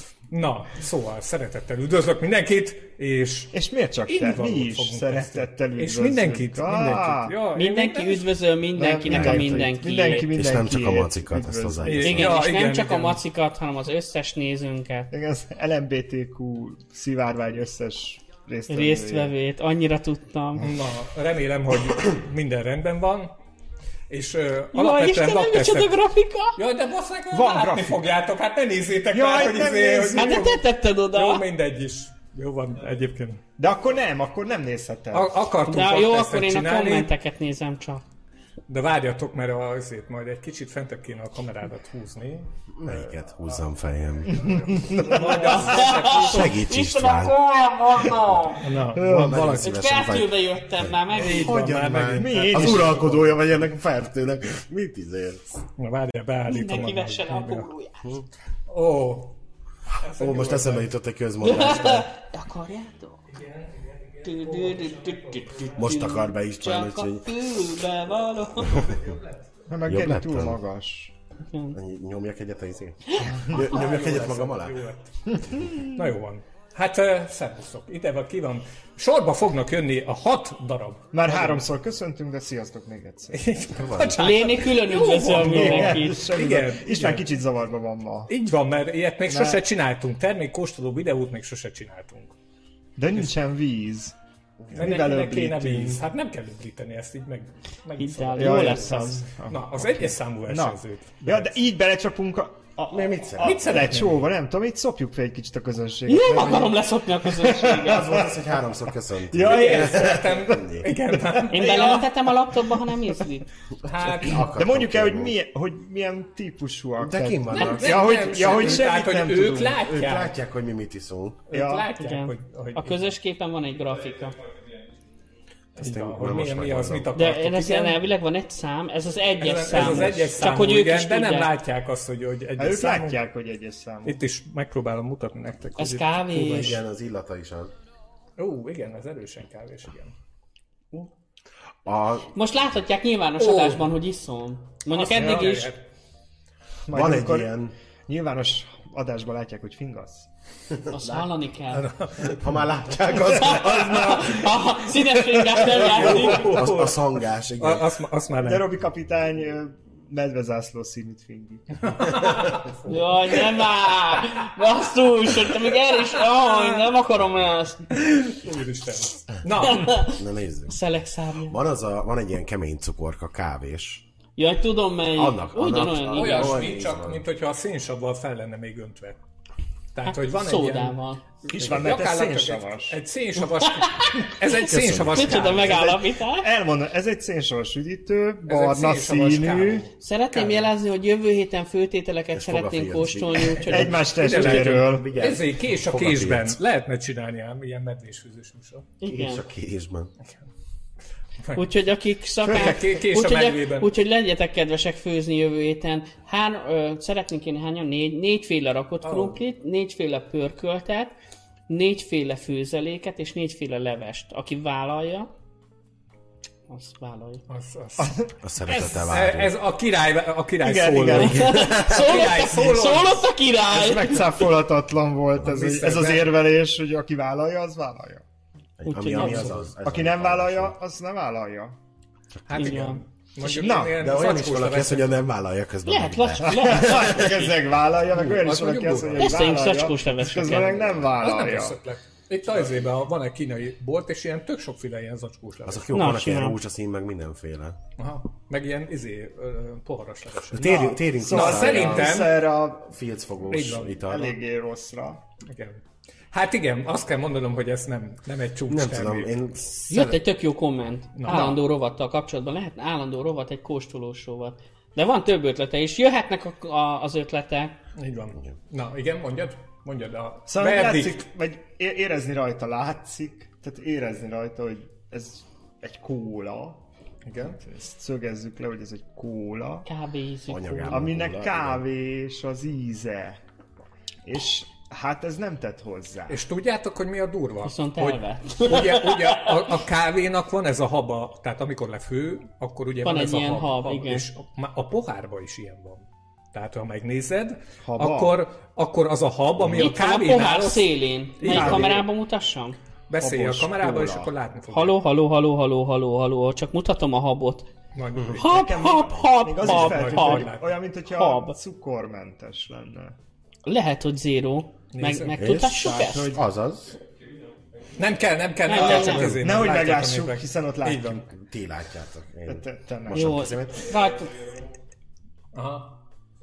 Na, szóval szeretettel üdvözlök mindenkit, és És miért csak te? Indvalót Mi is fogunk szeretettel kezdeni. És üdvözlünk. mindenkit, Ah! mindenkit. Ja, én Mindenki nem- üdvözöl mindenkinek a mindenki. Mindenki mindenki. És nem csak a macikat, azt hozzá. Igen, Ja, és nem igen, csak igen. a macikat, hanem az összes nézőnket, Igen, az LMBTQ szivárvány összes résztvevője. résztvevőt, annyira tudtam. Na, remélem, hogy minden rendben van, és ö, Jaj, alapvetően Istenem, micsoda laptesztet... grafika! Jaj, de basz meg, Van látni grafika. fogjátok, hát ne nézzétek Jaj, már, hogy nem izé, nézzük. Hát hogy... de te tetted Jó, oda! mindegy is. Jó van, egyébként. De akkor nem, akkor nem nézheted. A- akartunk De jó, podcastet akkor én a csinálni. kommenteket nézem csak. De várjatok, mert azért majd egy kicsit fentebb kéne a kamerádat húzni. Melyiket húzzam fejem? Majd azt Segíts Istenem, István! olyan mondom! Na, Nagyon Egy szívesen fej. fertőbe jöttem már, meg Hogyan már? Hát megint. Mi? Én Az is- uralkodója vagy ennek a fertőnek. Mit izél? Na várjál, beállítom. mindenki magam. vesse le a pólóját. Ó, Ó, most eszembe jutott egy közmondás. Takarjátok? Most takar be István, Csak a úgyhogy fülbe való. Na, meg Jobb Geri lett túl az. magas. nyomjak egyet a izé. Ny- Nyomjak egyet magam alá? Jó lett. Na jó van. Hát uh, szervusztok, ide van, ki van. Sorba fognak jönni a hat darab. Már háromszor köszöntünk, de sziasztok még egyszer. Bocsánat. Léni külön üdvözöl mindenkit. Semmi Igen, gond. István igen. kicsit zavarba van ma. Így van, mert ilyet még Mert- sose csináltunk. Termékkóstoló videót még sose csináltunk. De nincsen víz. Mert Mivel neki ne kéne öblítünk? víz. Hát nem kell öblíteni ezt, így meg... meg Hidd el, szóval. jó Jaj, lesz ez az. Na, az egyes számú Na, versenyzőt. ja, de így belecsapunk a... a, Mi- a Mit szeretnél? Mit egy szeretnél? sóba, nem tudom, itt szopjuk fel egy kicsit a közönséget. Nem akarom leszopni a közönséget. Az volt az, hogy háromszor köszönt. Ja, Én igen. szeretem. Igen, nem. Én belevetettem a laptopba, ha nem ízlik. Hát... De mondjuk el, hogy milyen, hogy milyen típusúak. De tehát- kim vannak? Ja, hogy, Nem, ja, hogy semmit. semmit Tehát, hogy nem ők tudunk. látják. Ők látják, hogy mi mit iszunk. Ők Ja. látják, Igen. hogy... hogy A közös képen van egy grafika. Ezt én Ja, már hogy most mi, mi az, megoldom. mit De akartok. én ezt igen. elvileg van egy szám, ez az egyes ez, szám. ez az egyes Csak számú, hogy ők igen, is de nem tudják. látják azt, hogy, hogy egyes Hát ők számú. látják, hogy egyes számú. Itt is megpróbálom mutatni nektek. Ez hogy itt- kávés. Igen, az illata is az. Ó, igen, ez erősen kávés, igen. A, Most láthatják nyilvános Ó. adásban, hogy iszom. Mondjuk eddig is. Majd van egy amikor ilyen, Nyilvános adásban látják, hogy fingasz. Azt hallani kell. ha már látják, az, az már A színességgel nem játszik. az, az hangás, A, igen. hát- azt, azt már De nem. Robi kapitány ö, medvezászló színűt fingi. Jaj, nem már! Basszus, hogy te még el is... Jaj, nem akarom ezt. Úristen. Na, Na nézzük. Szelek számú. Van, az a, van egy ilyen kemény cukorka, kávés. Jaj, tudom melyik. Annak- Ugyanolyan, annak- igen. olyan. olyasmi, Jól csak néz mint hogyha a szénsavval fel lenne még öntve. Tehát, Hát, hogy van egy ilyen... Hát, Szódával. Is van, mert ez Gyakorlatilag szénsavas. Egy, egy szénsavas... Ez egy szénsavas Micsoda kávé. megállapítás? Elmondom, ez egy szénsavas üdítő, Ez egy barna szénsavas színű, kávé. Szeretném jelezni, hogy jövő héten főtételeket fog a szeretnénk film. kóstolni, úgyhogy... egymás testvéről. Vigyázz. Ezért kés a Fog a késben. piac. Lehetne csinálni ám ilyen medvésfűzős műsor. És Igen. a késben. Úgyhogy akik Főleg szakák... ké- kés a Úgyhogy, medvében. úgyhogy legyetek kedvesek főzni jövő héten. Hán, ö, szeretnénk én hányan? Négy, négyféle rakott krumplit, négyféle pörköltet, négyféle főzeléket és négyféle levest. Aki vállalja, az vállalja. Az, az. A Ez, szeretete várjuk. ez a király, a király Igen, szóló. igen, igen. Szólott, szólott! szólott a Ez király! megcáfolhatatlan volt ez, Mr. ez az Ben. érvelés, hogy aki vállalja, az vállalja. Egy- Ami, Úgyhogy ami az, abszolút. az, ez Aki az nem a vállalja, az nem vállalja. Hát Így igen. van. Mondjuk Na, ilyen De olyan is zacskós valaki leves- ezt, hogy a nem vállalja közben. Lehet, meg be. lacs, lehet. Ezek vállalja, meg olyan is az valaki mondjuk azt mondja, hogy durva. Beszéljünk vállalja, zacskós és leveseket. közben meg nem Az nem vállalja. rossz ötlet. Itt az évben van egy kínai bolt, és ilyen tök sokféle ilyen zacskós leves. Azok jók, Na, vannak ilyen simán. rózsaszín, meg mindenféle. Aha. Meg ilyen izé, ö, poharas leves. De Térjünk, térjünk Szóval vissza szerintem- a Szer a filcfogós Így van. italra. eléggé rosszra. Igen. Hát igen, azt kell mondanom, hogy ez nem, nem egy csúcs Nem termék. tudom, én Jött szeret... egy tök jó komment. Állandó rovattal kapcsolatban. Lehet állandó rovat, egy kóstolós rovat. De van több ötlete is. Jöhetnek a, a, az ötletek. Így van. Na igen, mondjad. Mondjad a Szóval verdikt. látszik, vagy é- érezni rajta látszik, tehát érezni rajta, hogy ez egy kóla. Igen. Ezt szögezzük le, hogy ez egy kóla, Kb. ízű. Anyagám. kóla. aminek kóla, kávés az íze. És hát ez nem tett hozzá. És tudjátok, hogy mi a durva? Viszont hogy, elvett. ugye, ugye a, a, kávénak van ez a haba, tehát amikor lefő, akkor ugye Van van, ez egy ilyen a hab, hab, igen. és a, a pohárba is ilyen van. Tehát ha megnézed, Haba? akkor, akkor az a hab, ami a Itt van a pohár kávénál, az- szélén. Melyik Kávé. kamerában mutassam? beszélj a Habos kamerába, kóla. és akkor látni fogod. Haló, haló, haló, haló, haló, haló. Csak mutatom a habot. Majd működik. Hab, hab, hab, Még az is hab, feltűnt, hab. hogy olyan, mint hogyha Hab. cukormentes lenne. Lehet, hogy zéró. Meg, Nézzük. meg És? tudhassuk Tehát, ezt? hogy Azaz, Nem kell, nem kell, Nem, nem kell, nem, csak nem. ezért. Nehogy Látjátok meglássuk, népek. hiszen ott Így látjuk. van. ti Hát, eh, látjátok. Én Te- te nem. Jó. kezemet. Rajt, Aha.